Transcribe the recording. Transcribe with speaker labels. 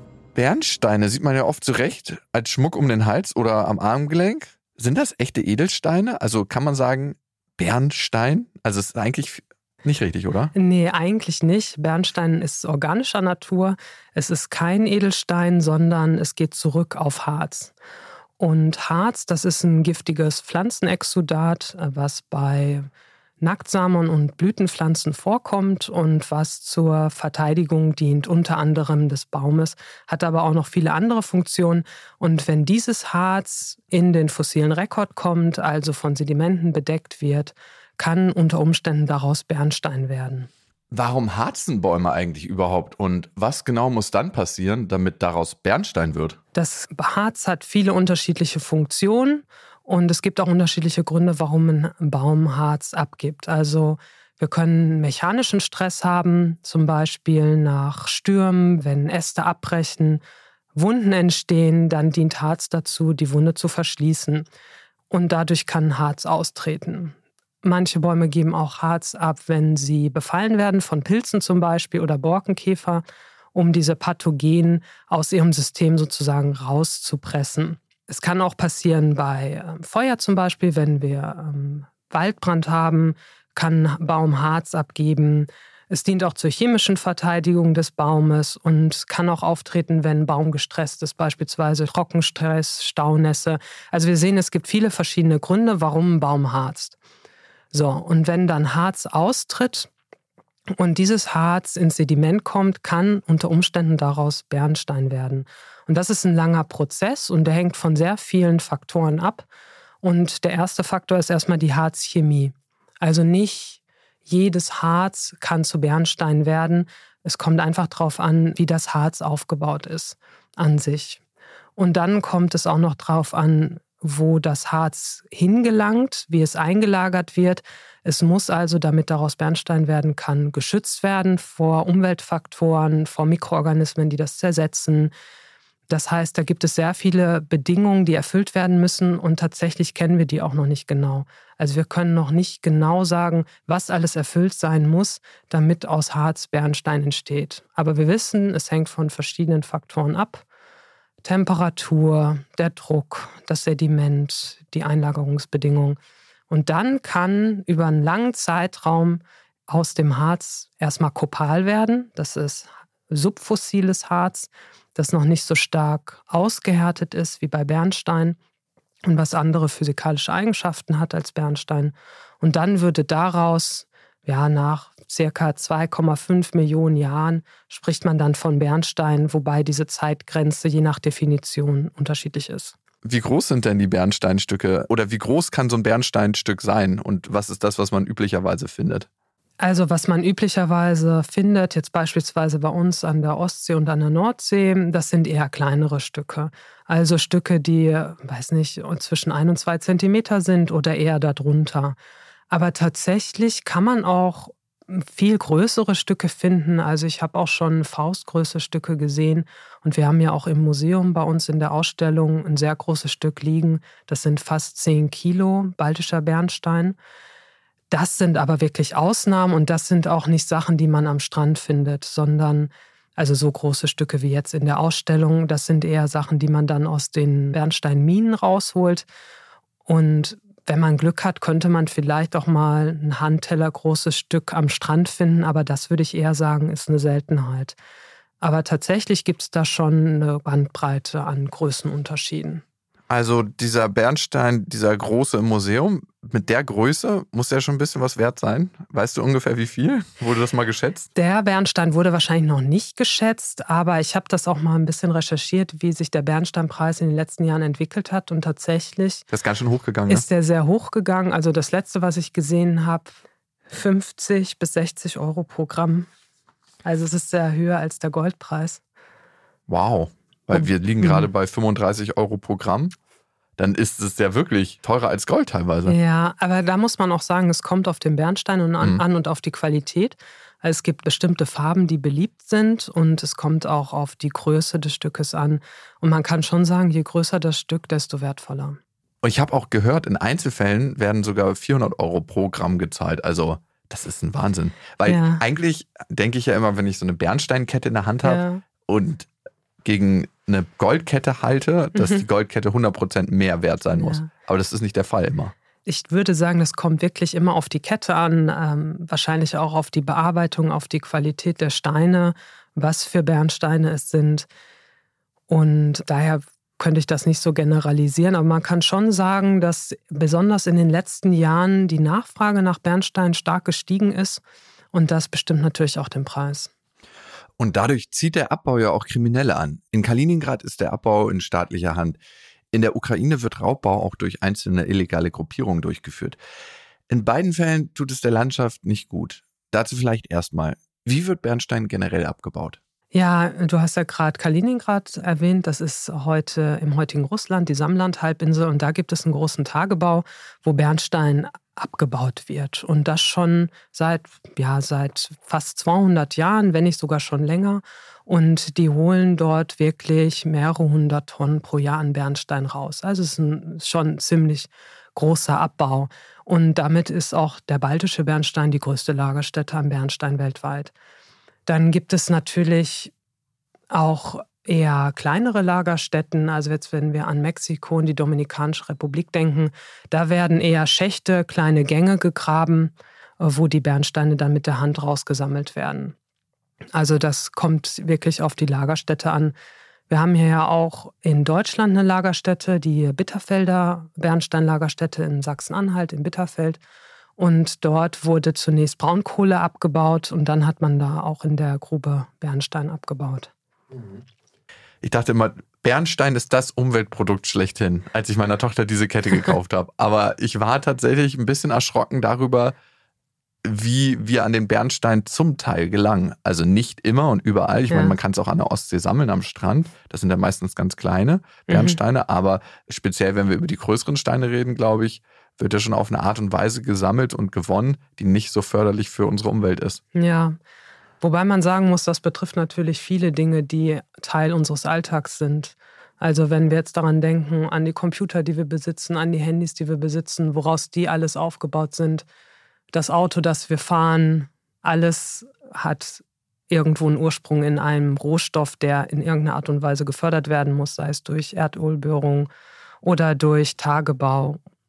Speaker 1: Bernsteine sieht man ja oft zurecht als Schmuck um den Hals oder am Armgelenk. Sind das echte Edelsteine? Also kann man sagen Bernstein? Also es ist eigentlich nicht richtig, oder?
Speaker 2: Nee, eigentlich nicht. Bernstein ist organischer Natur. Es ist kein Edelstein, sondern es geht zurück auf Harz. Und Harz, das ist ein giftiges Pflanzenexudat, was bei Nacktsamen und Blütenpflanzen vorkommt und was zur Verteidigung dient, unter anderem des Baumes, hat aber auch noch viele andere Funktionen. Und wenn dieses Harz in den fossilen Rekord kommt, also von Sedimenten bedeckt wird, kann unter Umständen daraus Bernstein werden.
Speaker 1: Warum harzen Bäume eigentlich überhaupt und was genau muss dann passieren, damit daraus Bernstein wird?
Speaker 2: Das Harz hat viele unterschiedliche Funktionen und es gibt auch unterschiedliche Gründe, warum ein Baum Harz abgibt. Also wir können mechanischen Stress haben, zum Beispiel nach Stürmen, wenn Äste abbrechen, Wunden entstehen, dann dient Harz dazu, die Wunde zu verschließen. Und dadurch kann Harz austreten. Manche Bäume geben auch Harz ab, wenn sie befallen werden von Pilzen zum Beispiel oder Borkenkäfer, um diese Pathogen aus ihrem System sozusagen rauszupressen. Es kann auch passieren bei ähm, Feuer zum Beispiel, wenn wir ähm, Waldbrand haben, kann Baum Harz abgeben. Es dient auch zur chemischen Verteidigung des Baumes und kann auch auftreten, wenn Baum gestresst ist, beispielsweise Trockenstress, Staunässe. Also wir sehen, es gibt viele verschiedene Gründe, warum ein Baum harzt. So, und wenn dann Harz austritt und dieses Harz ins Sediment kommt, kann unter Umständen daraus Bernstein werden. Und das ist ein langer Prozess und der hängt von sehr vielen Faktoren ab. Und der erste Faktor ist erstmal die Harzchemie. Also nicht jedes Harz kann zu Bernstein werden. Es kommt einfach darauf an, wie das Harz aufgebaut ist an sich. Und dann kommt es auch noch darauf an, wo das Harz hingelangt, wie es eingelagert wird. Es muss also, damit daraus Bernstein werden kann, geschützt werden vor Umweltfaktoren, vor Mikroorganismen, die das zersetzen, das heißt, da gibt es sehr viele Bedingungen, die erfüllt werden müssen und tatsächlich kennen wir die auch noch nicht genau. Also wir können noch nicht genau sagen, was alles erfüllt sein muss, damit aus Harz Bernstein entsteht. Aber wir wissen, es hängt von verschiedenen Faktoren ab. Temperatur, der Druck, das Sediment, die Einlagerungsbedingungen. Und dann kann über einen langen Zeitraum aus dem Harz erstmal Kopal werden. Das ist subfossiles Harz das noch nicht so stark ausgehärtet ist wie bei Bernstein und was andere physikalische Eigenschaften hat als Bernstein. Und dann würde daraus ja, nach circa 2,5 Millionen Jahren spricht man dann von Bernstein, wobei diese Zeitgrenze je nach Definition unterschiedlich ist.
Speaker 1: Wie groß sind denn die Bernsteinstücke oder wie groß kann so ein Bernsteinstück sein und was ist das, was man üblicherweise findet?
Speaker 2: Also was man üblicherweise findet, jetzt beispielsweise bei uns an der Ostsee und an der Nordsee, das sind eher kleinere Stücke. Also Stücke, die, weiß nicht, zwischen ein und zwei Zentimeter sind oder eher darunter. Aber tatsächlich kann man auch viel größere Stücke finden. Also ich habe auch schon Faustgröße Stücke gesehen und wir haben ja auch im Museum bei uns in der Ausstellung ein sehr großes Stück liegen. Das sind fast 10 Kilo baltischer Bernstein. Das sind aber wirklich Ausnahmen und das sind auch nicht Sachen, die man am Strand findet, sondern also so große Stücke wie jetzt in der Ausstellung, das sind eher Sachen, die man dann aus den Bernsteinminen rausholt. Und wenn man Glück hat, könnte man vielleicht auch mal ein Handteller großes Stück am Strand finden, aber das würde ich eher sagen, ist eine Seltenheit. Aber tatsächlich gibt es da schon eine Bandbreite an Größenunterschieden.
Speaker 1: Also dieser Bernstein, dieser große im Museum, mit der Größe muss der schon ein bisschen was wert sein. Weißt du ungefähr wie viel? Wurde das mal geschätzt?
Speaker 2: Der Bernstein wurde wahrscheinlich noch nicht geschätzt, aber ich habe das auch mal ein bisschen recherchiert, wie sich der Bernsteinpreis in den letzten Jahren entwickelt hat und tatsächlich
Speaker 1: das ist ganz schön hochgegangen.
Speaker 2: Ist der sehr hochgegangen. Also das letzte, was ich gesehen habe, 50 bis 60 Euro pro Gramm. Also es ist sehr höher als der Goldpreis.
Speaker 1: Wow. Weil wir liegen gerade mhm. bei 35 Euro pro Gramm. Dann ist es ja wirklich teurer als Gold teilweise.
Speaker 2: Ja, aber da muss man auch sagen, es kommt auf den Bernstein an, mhm. an und auf die Qualität. Es gibt bestimmte Farben, die beliebt sind und es kommt auch auf die Größe des Stückes an. Und man kann schon sagen, je größer das Stück, desto wertvoller.
Speaker 1: Und ich habe auch gehört, in Einzelfällen werden sogar 400 Euro pro Gramm gezahlt. Also das ist ein Wahnsinn. Weil ja. eigentlich denke ich ja immer, wenn ich so eine Bernsteinkette in der Hand habe ja. und gegen eine Goldkette halte, dass mhm. die Goldkette 100% mehr wert sein muss. Ja. Aber das ist nicht der Fall immer.
Speaker 2: Ich würde sagen, das kommt wirklich immer auf die Kette an, ähm, wahrscheinlich auch auf die Bearbeitung, auf die Qualität der Steine, was für Bernsteine es sind. Und daher könnte ich das nicht so generalisieren, aber man kann schon sagen, dass besonders in den letzten Jahren die Nachfrage nach Bernstein stark gestiegen ist und das bestimmt natürlich auch den Preis.
Speaker 1: Und dadurch zieht der Abbau ja auch Kriminelle an. In Kaliningrad ist der Abbau in staatlicher Hand. In der Ukraine wird Raubbau auch durch einzelne illegale Gruppierungen durchgeführt. In beiden Fällen tut es der Landschaft nicht gut. Dazu vielleicht erstmal, wie wird Bernstein generell abgebaut?
Speaker 2: Ja, du hast ja gerade Kaliningrad erwähnt. Das ist heute im heutigen Russland, die Samland-Halbinsel. Und da gibt es einen großen Tagebau, wo Bernstein abgebaut wird. Und das schon seit, ja, seit fast 200 Jahren, wenn nicht sogar schon länger. Und die holen dort wirklich mehrere hundert Tonnen pro Jahr an Bernstein raus. Also es ist ein, schon ziemlich großer Abbau. Und damit ist auch der baltische Bernstein die größte Lagerstätte am Bernstein weltweit. Dann gibt es natürlich auch eher kleinere Lagerstätten. Also jetzt, wenn wir an Mexiko und die Dominikanische Republik denken, da werden eher Schächte, kleine Gänge gegraben, äh, wo die Bernsteine dann mit der Hand rausgesammelt werden. Also das kommt wirklich auf die Lagerstätte an. Wir haben hier ja auch in Deutschland eine Lagerstätte, die Bitterfelder Bernsteinlagerstätte in Sachsen-Anhalt, in Bitterfeld. Und dort wurde zunächst Braunkohle abgebaut und dann hat man da auch in der Grube Bernstein abgebaut. Mhm.
Speaker 1: Ich dachte immer, Bernstein ist das Umweltprodukt schlechthin, als ich meiner Tochter diese Kette gekauft habe. Aber ich war tatsächlich ein bisschen erschrocken darüber, wie wir an den Bernstein zum Teil gelangen. Also nicht immer und überall. Ich ja. meine, man kann es auch an der Ostsee sammeln am Strand. Das sind ja meistens ganz kleine mhm. Bernsteine. Mhm. Aber speziell, wenn wir über die größeren Steine reden, glaube ich, wird ja schon auf eine Art und Weise gesammelt und gewonnen, die nicht so förderlich für unsere Umwelt ist.
Speaker 2: Ja, Wobei man sagen muss, das betrifft natürlich viele Dinge, die Teil unseres Alltags sind. Also wenn wir jetzt daran denken, an die Computer, die wir besitzen, an die Handys, die wir besitzen, woraus die alles aufgebaut sind, das Auto, das wir fahren, alles hat irgendwo einen Ursprung in einem Rohstoff, der in irgendeiner Art und Weise gefördert werden muss, sei es durch Erdölbohrung oder durch Tagebau